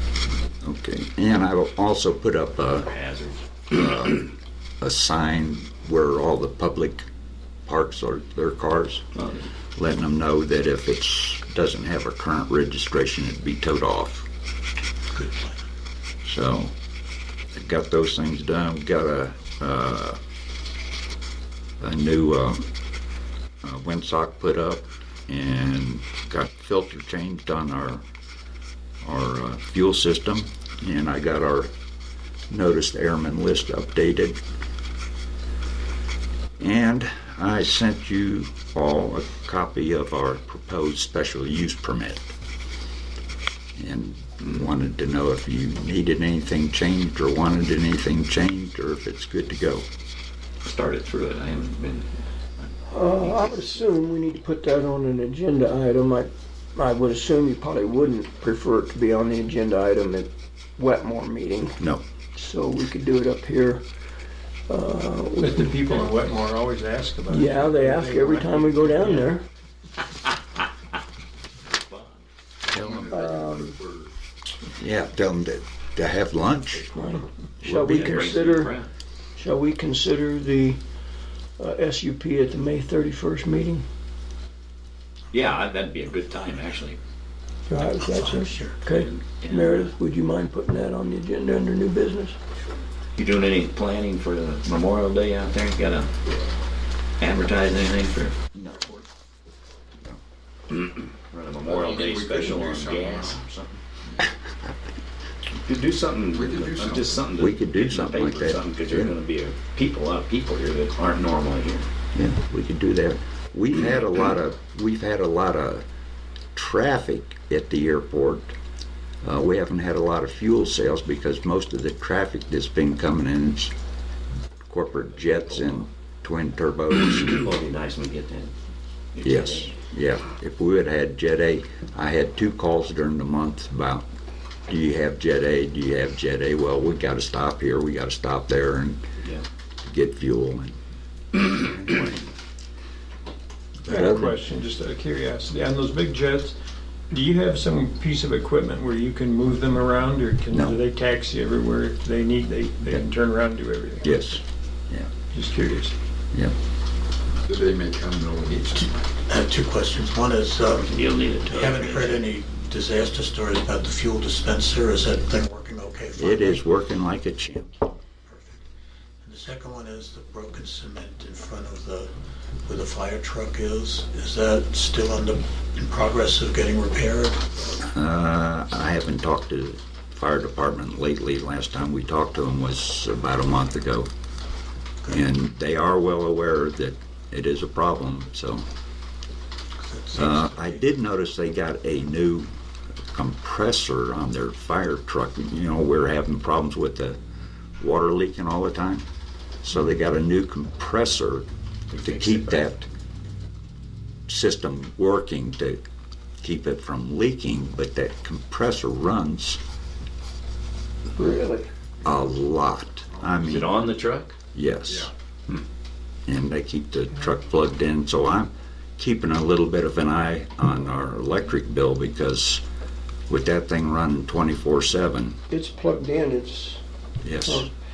Okay, and I will also put up a, Hazards. a sign where all the public parks are, their cars, letting them know that if it's, doesn't have a current registration, it'd be towed off. So, I got those things done, got a, uh, a new, um, uh, windsock put up and got filter changed on our, our uh, fuel system. And I got our noticed airman list updated. And I sent you all a copy of our proposed special use permit. And wanted to know if you needed anything changed or wanted anything changed or if it's good to go. Started through it. I haven't been. Uh, I would assume we need to put that on an agenda item. I, I would assume you probably wouldn't prefer it to be on the agenda item at Wetmore meeting, No. so we could do it up here. But the people in Wetmore always ask about it. Yeah, they ask every time we go down there. Yeah, tell them to, to have lunch. Shall we consider, shall we consider the uh, SUP at the May 31st meeting? Yeah, that'd be a good time, actually. Right, if that's it. Okay. Meredith, would you mind putting that on the agenda under new business? You doing any planning for the Memorial Day out there? Got to advertise anything for? No. Run a Memorial Day special on gas. You do something, uh, just something. to We could do get in the something like paper or that, Something, because there's yeah. gonna be a people, a lot of people here that aren't normally here. Yeah, we could do that. We've had a lot of, we've had a lot of traffic at the airport. Uh, we haven't had a lot of fuel sales because most of the traffic that's been coming in is corporate jets and twin turbos. It'd be nice when we get that. Yes, yeah. If we had had Jet A, I had two calls during the month about, do you have Jet A? Do you have Jet A? Well, we gotta stop here, we gotta stop there and Yeah. get fuel and. anyway. I have a question, just out of curiosity. On those big jets, do you have some piece of equipment where you can move them around or can, No. do they taxi everywhere if they need, they, they can turn around and do everything? Yes. Just curious. They may come and only need some. I have two questions. One is, um, You'll need it. we haven't heard any disaster stories about the fuel dispenser. Is that thing working okay? finally? It is working like a champ. And the second one is the broken cement in front of the, where the fire truck is. Is that still under, in progress of getting repaired? Uh, I haven't talked to the fire department lately. Last time we talked to them was about a month ago. And they are well aware that it is a problem, so. 'Cause it seems Uh, to I be- did notice they got a new compressor on their fire truck. You know, we're having problems with the water leaking all the time. So they got a new compressor to keep that system working to keep it from leaking, but that compressor runs Really? a lot. I Is it mean, on the truck? yes. Hmm. And they keep the truck plugged in, so I'm keeping a little bit of an eye on our electric bill because with that thing running twenty-four seven, It's plugged in, it's, yes. Oh.